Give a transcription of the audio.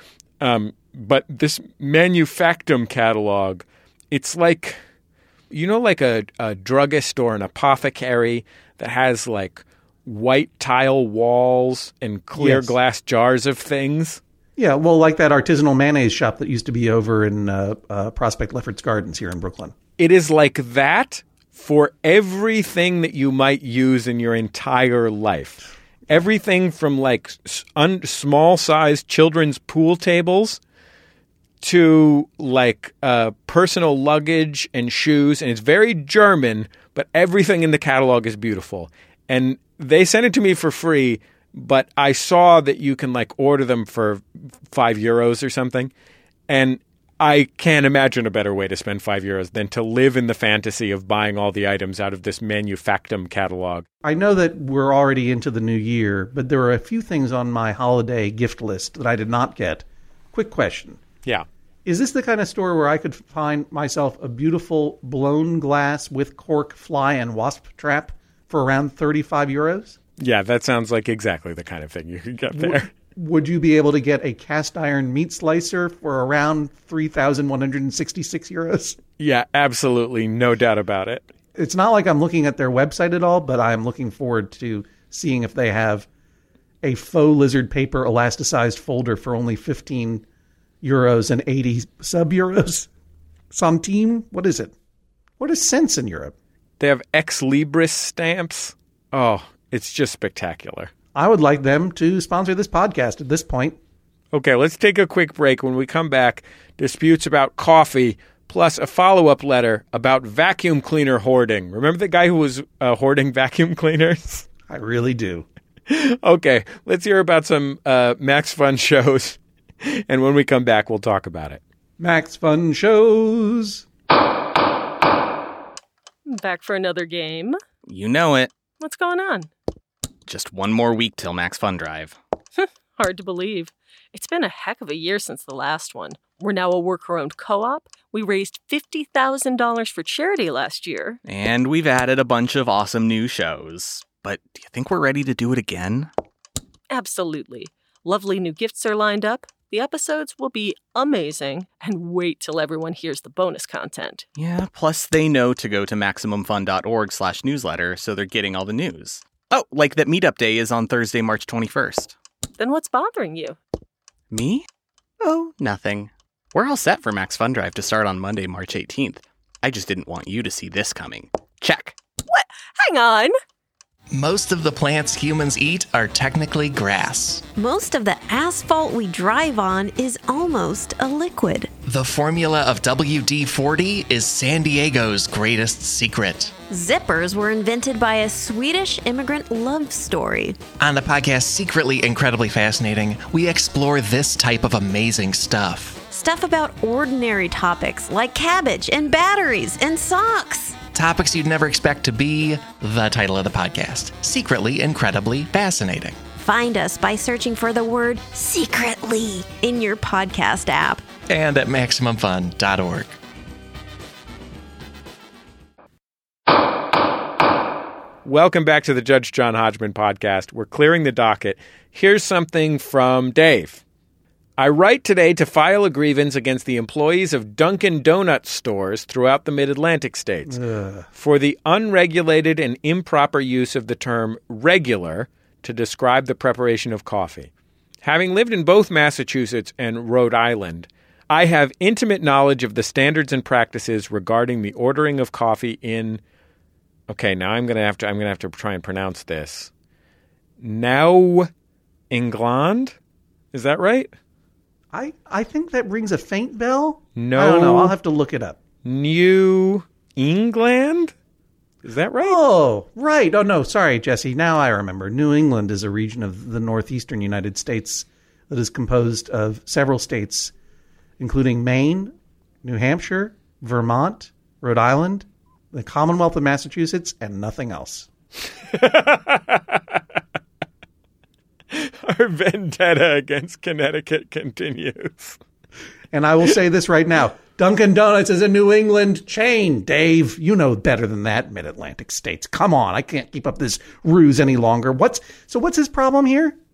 Um, but this Manufactum catalog, it's like, you know, like a, a druggist or an apothecary that has like white tile walls and clear Yes. glass jars of things. Yeah, well, like that artisanal mayonnaise shop that used to be over in uh, uh, Prospect Lefferts Gardens here in Brooklyn. It is like that for everything that you might use in your entire life. Everything from like un- small sized children's pool tables to like uh, personal luggage and shoes. And it's very German, but everything in the catalog is beautiful. And they sent it to me for free. but I saw that you can like order them for five euros or something, and I can't imagine a better way to spend five euros than to live in the fantasy of buying all the items out of this manufactum catalog. I know that we're already into the new year, but there are a few things on my holiday gift list that I did not get. Quick question. Yeah. Is this the kind of store where I could find myself a beautiful blown glass with cork fly and wasp trap for around 35 euros? Yeah, that sounds like exactly the kind of thing you could get there. Would you be able to get a cast iron meat slicer for around 3,166 euros? Yeah, absolutely. No doubt about it. It's not like I'm looking at their website at all, but I'm looking forward to seeing if they have a faux lizard paper elasticized folder for only 15 euros and 80 sub euros. Centime? What is it? What is cents in Europe? They have ex libris stamps. Oh, it's just spectacular. I would like them to sponsor this podcast at this point. Okay, let's take a quick break. When we come back, disputes about coffee, plus a follow up letter about vacuum cleaner hoarding. Remember the guy who was uh, hoarding vacuum cleaners? I really do. okay, let's hear about some uh, Max Fun shows. And when we come back, we'll talk about it. Max Fun shows. Back for another game. You know it. What's going on? Just one more week till Max Fun Drive. Hard to believe. It's been a heck of a year since the last one. We're now a worker owned co op. We raised $50,000 for charity last year. And we've added a bunch of awesome new shows. But do you think we're ready to do it again? Absolutely. Lovely new gifts are lined up. The episodes will be amazing, and wait till everyone hears the bonus content. Yeah, plus they know to go to MaximumFun.org slash newsletter, so they're getting all the news. Oh, like that meetup day is on Thursday, March 21st. Then what's bothering you? Me? Oh, nothing. We're all set for Max Fun Drive to start on Monday, March 18th. I just didn't want you to see this coming. Check. What? Hang on! Most of the plants humans eat are technically grass. Most of the asphalt we drive on is almost a liquid. The formula of WD 40 is San Diego's greatest secret. Zippers were invented by a Swedish immigrant love story. On the podcast Secretly Incredibly Fascinating, we explore this type of amazing stuff. Stuff about ordinary topics like cabbage and batteries and socks. Topics you'd never expect to be the title of the podcast Secretly Incredibly Fascinating. Find us by searching for the word secretly in your podcast app. And at MaximumFun.org. Welcome back to the Judge John Hodgman podcast. We're clearing the docket. Here's something from Dave. I write today to file a grievance against the employees of Dunkin' Donuts stores throughout the mid Atlantic states for the unregulated and improper use of the term regular to describe the preparation of coffee. Having lived in both Massachusetts and Rhode Island, I have intimate knowledge of the standards and practices regarding the ordering of coffee in Okay, now I'm gonna have to I'm gonna have to try and pronounce this. Now England? Is that right? I, I think that rings a faint bell. No. I don't know. I'll have to look it up. New England? Is that right? Oh, right. Oh, no. Sorry, Jesse. Now I remember. New England is a region of the northeastern United States that is composed of several states, including Maine, New Hampshire, Vermont, Rhode Island, the Commonwealth of Massachusetts, and nothing else. Our vendetta against Connecticut continues. And I will say this right now Dunkin' Donuts is a New England chain. Dave, you know better than that, Mid Atlantic states. Come on, I can't keep up this ruse any longer. What's so? What's his problem here?